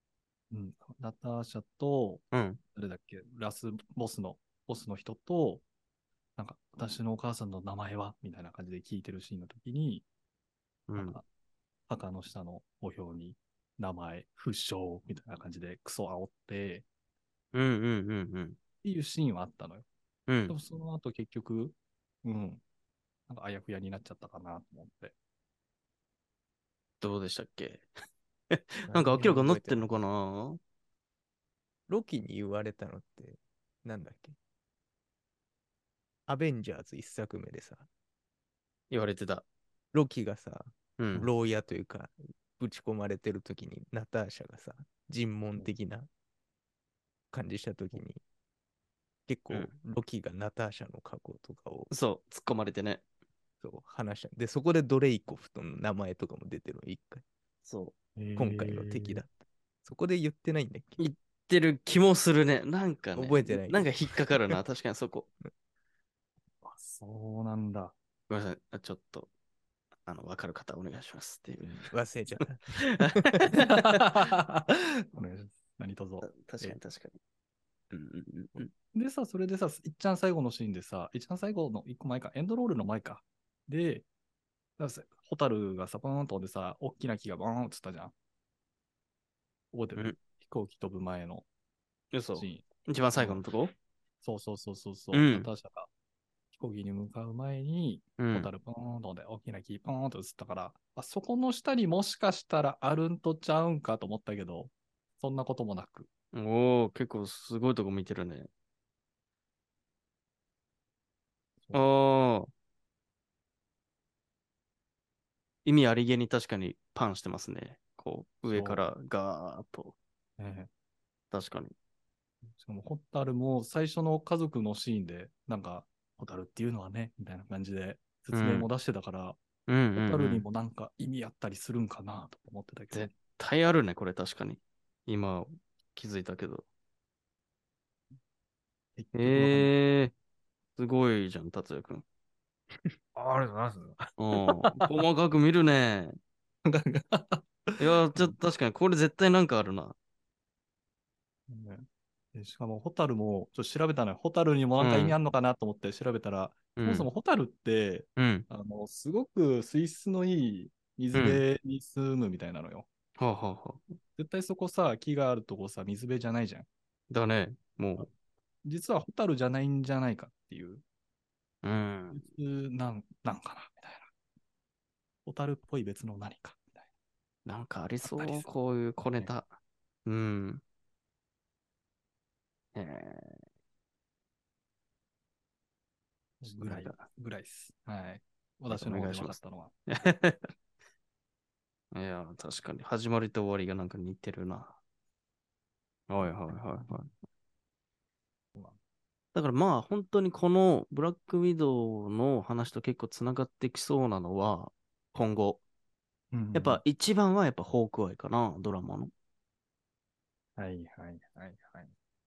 うん。ナターシャと、うん。誰だっけ、ラスボスの、ボスの人と、なんか、私のお母さんの名前はみたいな感じで聞いてるシーンの時に、うなんん。か、墓の下の墓標に名前、不詳みたいな感じでクソ煽って、うんうんうんっていうシーンはあったのよ。うん。うでんも。その後結局、うん、なんかあやふやになっちゃったかなと思って。どうでしたっけなんか明らかになってんのかなロキに言われたのって、なんだっけアベンジャーズ一作目でさ、言われてた。ロキがさ、うん。牢屋というか、ぶち込まれてる時に、ナターシャがさ、尋問的な感じした時に、結構うん、ロキがナターシャの過去とかをそう、突っ込まれてね。そう話した。で、そこでドレイコフとの名前とかも出てるの、一回。そう。今回の敵だ。った。そこで言ってないんだっけ言ってる気もするね。なんかね。覚えてないなんか引っかか るな。確かにそこ。あそうなん だ。ごめんなさいあ。ちょっと、あの、わかる方お願いしますって いう。忘れちゃった。お願いします。何とぞ。確かに確かに。うんうんうんうん。でさ、それでさ、いっちゃん最後のシーンでさ、いっちゃん最後の一個前か、エンドロールの前か。で、だからさホタルがさ、バーンとでさ、大きな木がバーンってったじゃん。覚えてる、うん飛行機飛ぶ前のシ嘘ー。ン。一番最後のとこそうそうそうそうそう。うんナターシャが飛行機に向かう前に、うホタ。ルポーンとで大きな木ポーンと映ったから、あそこの下にもしかしたらあるんとちゃうんかと思ったけど、そんなこともなく。おお結構すごいとこ見てるね。そうおお意味ありげに確かにパンしてますね。こう、上からガーッと。え確かに。えしかも、ホタルも最初の家族のシーンで、なんか、ホタルっていうのはね、みたいな感じで説明も出してたから、うんうん、ホタうルにん。もなんか意味あったりするんかなと思ってたけど絶、対あるね、これ確かに。今気づいたけど。 結局の話ええすごいじゃん、達也くん。ありがとうございます。 うん。細かく見るね。いや、ちょっと確かに、これ絶対なんかあるな。ねでしかも、ホタルも、ちょっと調べたのよ。ホタルにもなんか意味あんのかなと思って調べたら、うそもんそもホタルって、うん。あの、すごく水質のいい水辺に住むみたいなのよ。はあ、はあはあ、絶対そこさ、木があるとこさ、水辺じゃないじゃん。だね。も実はホタルじゃないんじゃないかっていう、う。うん。うーなんなんかなみたいな。ホタルっぽい別の何かみたいなんかありそうありそう、こういう小ネタ。うん。えーなぐらいなんぐらいです。はい。私のお方願でいし分かまっすたのは。 いや、確かに。始まりと終わりがなんか似てるな。はいはいはいはい。だからまあ本当にこのブラックウィドウの話と結構つながってきそうなのは今後。うんやっぱ、一番はやっぱホークアイかな、ドラマの。はいはいはい